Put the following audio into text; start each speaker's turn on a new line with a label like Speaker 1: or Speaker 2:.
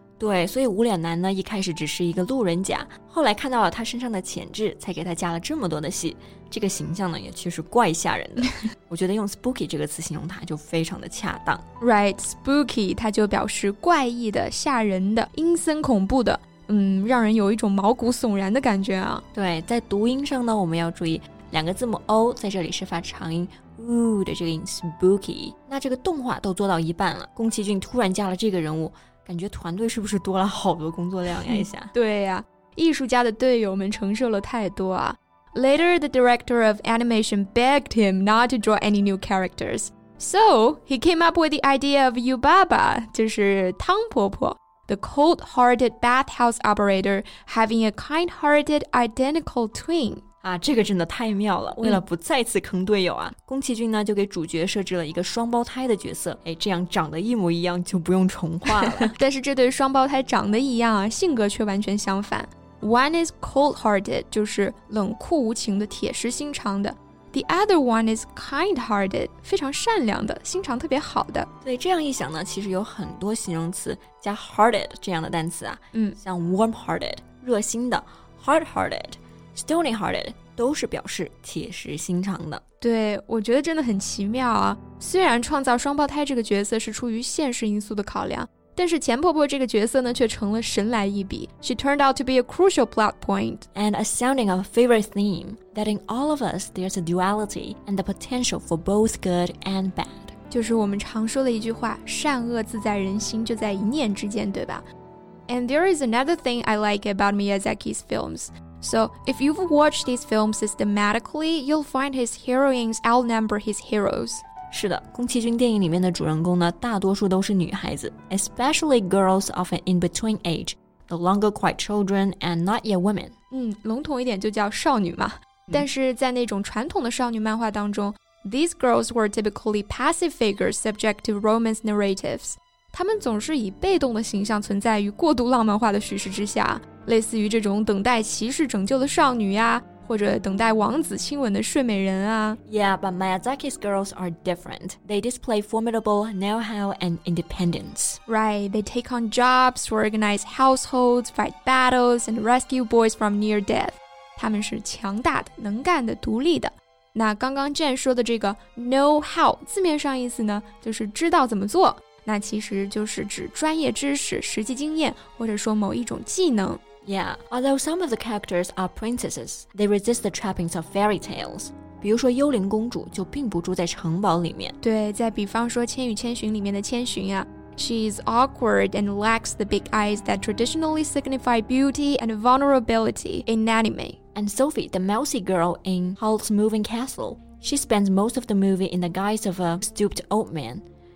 Speaker 1: 对，所以无脸男呢一开始只是一个路人甲，后来看到了他身上的潜质，才给他加了这么多的戏。这个形象呢也确实怪吓人的，我觉得用 spooky 这个词形容他就非常的恰当。
Speaker 2: Right, spooky 它就表示怪异的、吓人的、阴森恐怖的。嗯，让人有一种毛骨悚然的感觉啊。
Speaker 1: 对，在读音上呢，我们要注意两个字母 o 在这里是发长音 u 的这个音，spooky。那这个动画都做到一半了，宫崎骏突然加了这个人物，感觉团队是不是多了好多工作量呀？一下。
Speaker 2: 对呀，艺术家的队友们承受了太多啊。Later, the director of animation begged him not to draw any new characters, so he came up with the idea of Yubaba，就是汤婆婆。The cold hearted bathhouse operator having a kind hearted identical twin.
Speaker 1: 啊，这个真的太妙了！为了不再次坑队友啊，宫崎骏呢就给主角设置了一个双胞胎的角色，哎，这样长得一模一样就不用重画了。
Speaker 2: 但是这对双胞胎长得一样啊，性格却完全相反。One is cold hearted，就是冷酷无情的、铁石心肠的 The other one is kind-hearted，非常善良的，心肠特别好的。
Speaker 1: 所以，这样一想呢，其实有很多形容词加 hearted 这样的单词啊，
Speaker 2: 嗯，
Speaker 1: 像 warm-hearted 热心的，hard-hearted、stony-hearted 都是表示铁石心肠的。
Speaker 2: 对，我觉得真的很奇妙啊。虽然创造双胞胎这个角色是出于现实因素的考量。但是钱婆婆这个角色呢，却成了神来一笔。She turned out to be a crucial plot point
Speaker 1: and a sounding of a favorite theme that in all of us there's a duality and the potential for both good and bad。
Speaker 2: 就是我们常说的一句话，善恶自在人心，就在一念之间，对吧？And there is another thing I like about Miyazaki's films. So, if you've watched these films systematically, you'll find his heroines outnumber his heroes.
Speaker 1: 是的，宫崎骏电影里面的主人公呢，大多数都是女孩子，especially girls of an in-between age, no longer quite children and not yet women。
Speaker 2: 嗯，笼统一点就叫少女嘛。但是在那种传统的少女漫画当中，these girls were typically passive figures subject to romance narratives。她们总是以被动的形象存在于过度浪漫化的叙事之下，类似于这种等待骑士拯救的少女呀。
Speaker 1: Yeah, but Miyazaki's girls are different. They display formidable know-how and independence.
Speaker 2: Right, they take on jobs, organize households, fight battles, and rescue boys from near death. 他们是强大的、能干的、独立的。那刚刚 Jane 说的这个 know how 字面上意思呢，就是知道怎么做。那其实就是指专业知识、实际经验，或者说某一种技能。
Speaker 1: yeah, although some of the characters are princesses, they resist the trappings of fairy tales. 比如说，幽灵公主就并不住在城堡里面。
Speaker 2: 对，再比方说《千与千寻》里面的千寻啊。She is awkward and lacks the big eyes that traditionally signify beauty and vulnerability in anime.
Speaker 1: And Sophie, the mousy girl in Howl's Moving Castle, she spends most of the movie in the guise of a stooped old man.